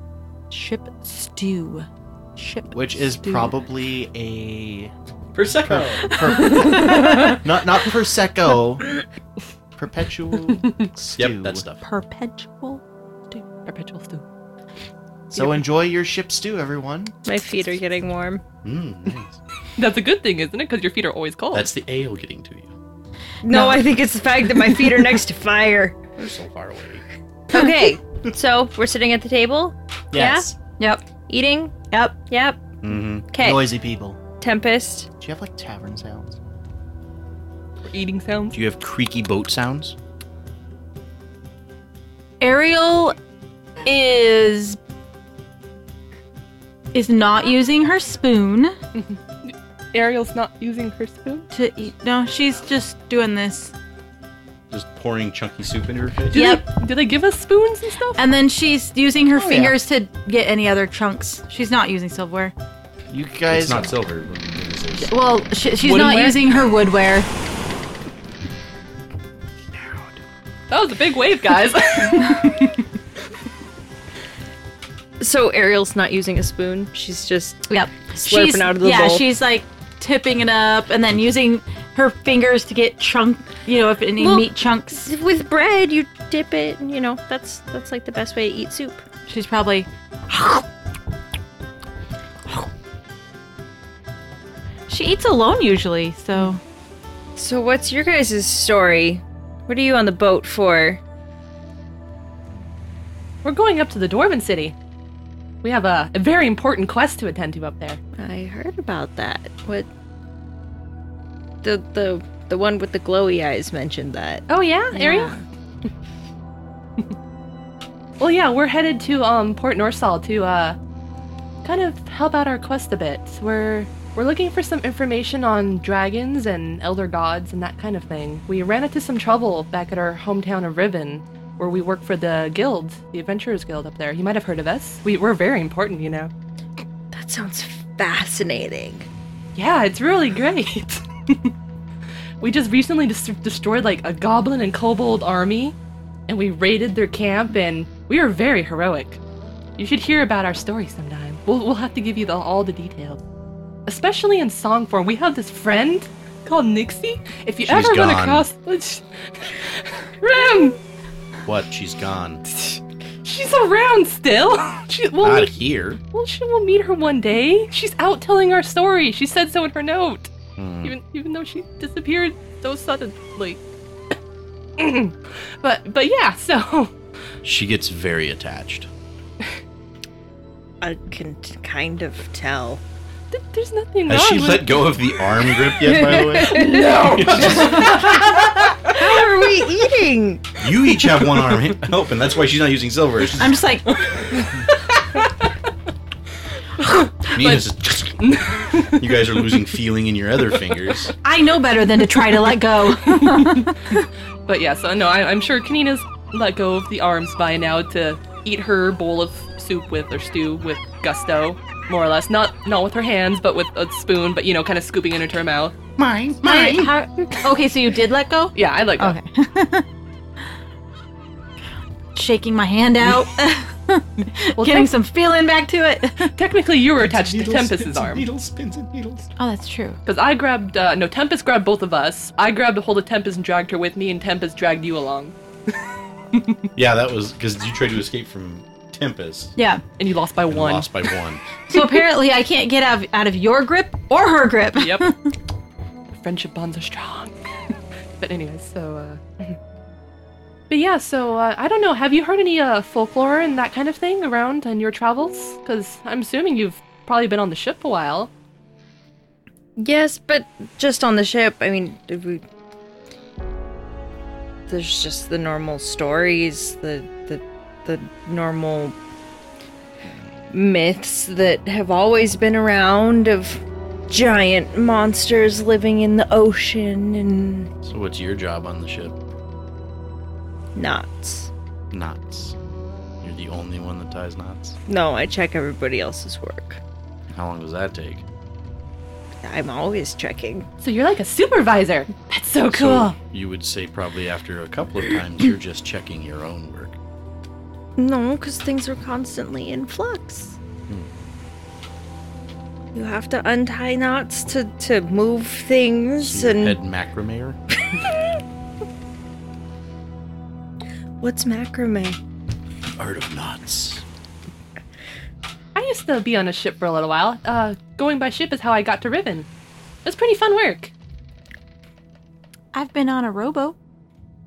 Ship stew. Ship. which is stew. probably a Oh. Prosecco. per- not not prosecco, perpetual stew. Yep, that stuff. perpetual. Perpetual stew. So enjoy your ship stew, everyone. My feet are getting warm. Mm, nice. That's a good thing, isn't it? Because your feet are always cold. That's the ale getting to you. No, No. I think it's the fact that my feet are next to fire. They're so far away. Okay, so we're sitting at the table, Yeah? Yep. eating. Yep. Yep. Mm-hmm. Okay. Noisy people. Tempest. Do you have like tavern sounds? eating sounds. Do you have creaky boat sounds? Ariel is is not using her spoon Ariel's not using her spoon. to eat. No, she's just doing this. Just pouring chunky soup into her face? Do Yep. They, do they give us spoons and stuff? And then she's using Oh, her yeah. fingers to get any other chunks. She's not using silverware. You It's guys. not silver. but it is- Well, sh- she's not Woodenware? using her woodware. That was a big wave, guys. So Ariel's not using a spoon. She's just Yep. Slurping she's, out of the yeah, bowl. she's like tipping it up and then using her fingers to get chunk, you know, if any Well- meat chunks. with bread. You dip it, and you know that's that's like the best way to eat soup. She's probably She eats alone usually, so So what's your guys' story? What are you on the boat for? We're going up to the Dwarven City. We have a, a very important quest to attend to up there. I heard about that. What? The the the one with the glowy eyes mentioned that. Oh yeah, Ariel. Well, yeah, we're headed to um, Port Norsal to uh, kind of help out our quest a bit. We're we're looking for some information on dragons and elder gods and that kind of thing. We ran into some trouble back at our hometown of Riven, where we work for the guild, the Adventurers Guild up there. You might have heard of us. We, we're very important, you know. That sounds fascinating. Yeah, it's really great. we just recently dis- destroyed like a goblin and kobold army, and we raided their camp, and we were very heroic. You should hear about our story sometime. We'll, we'll have to give you the, all the details, especially in song form. We have this friend called Nixie. If you She's ever run gone. across, Rim, What? She's gone. she's around still. she, we'll, Not meet, here. well, she will meet her one day. She's out telling our story. She said so in her note. Hmm. even even though she disappeared so suddenly. but but yeah, so She gets very attached. I can t- kind of tell. th- there's nothing Has wrong. she with let go of the arm grip yet, by the way? How are we eating? You each have one arm hi- open. That's why she's not using silver. She's, I'm just like Nina's just- you guys are losing feeling in your other fingers. I know better than to try to let go. But yeah, so no, I, I'm sure Kanina's let go of the arms by now to eat her bowl of soup with or stew with gusto, more or less. Not not with her hands, but with a spoon. But you know, kind of scooping it into her mouth. Mine. Alright, how- okay, so you did let go? Yeah, I like that. Okay. Shaking my hand out, Well, getting tec- some feeling back to it. technically, you were attached to Tempest's arm. Needles, pins, and needles. oh, that's true. Because I grabbed, uh, no, Tempest grabbed both of us. I grabbed a hold of Tempest and dragged her with me, and Tempest dragged you along. Yeah, that was because you tried to escape from Tempest. Yeah. And you lost by and one. Lost by one. So apparently, I can't get out of, out of your grip or her grip. Yep. Friendship bonds are strong. but anyways, so uh But yeah, so uh, I don't know, have you heard any uh folklore and that kind of thing around on your travels? Cuz I'm assuming you've probably been on the ship a while. Yes, but just on the ship. I mean, did we? There's just the normal stories, the the the normal myths that have always been around of giant monsters living in the ocean and So, what's your job on the ship? knots. Knots. You're the only one that ties knots. No, I check everybody else's work. How long does that take? I'm always checking. So you're like a supervisor. That's so cool. So you would say probably after a couple of times, you're just checking your own work. No, because things are constantly in flux. You have to untie knots to, to move things, So you're and head macrame what's macrame? Art of knots. used to be on a ship for a little while. Uh, going by ship is how I got to Riven. It was pretty fun work. I've been on a rowboat.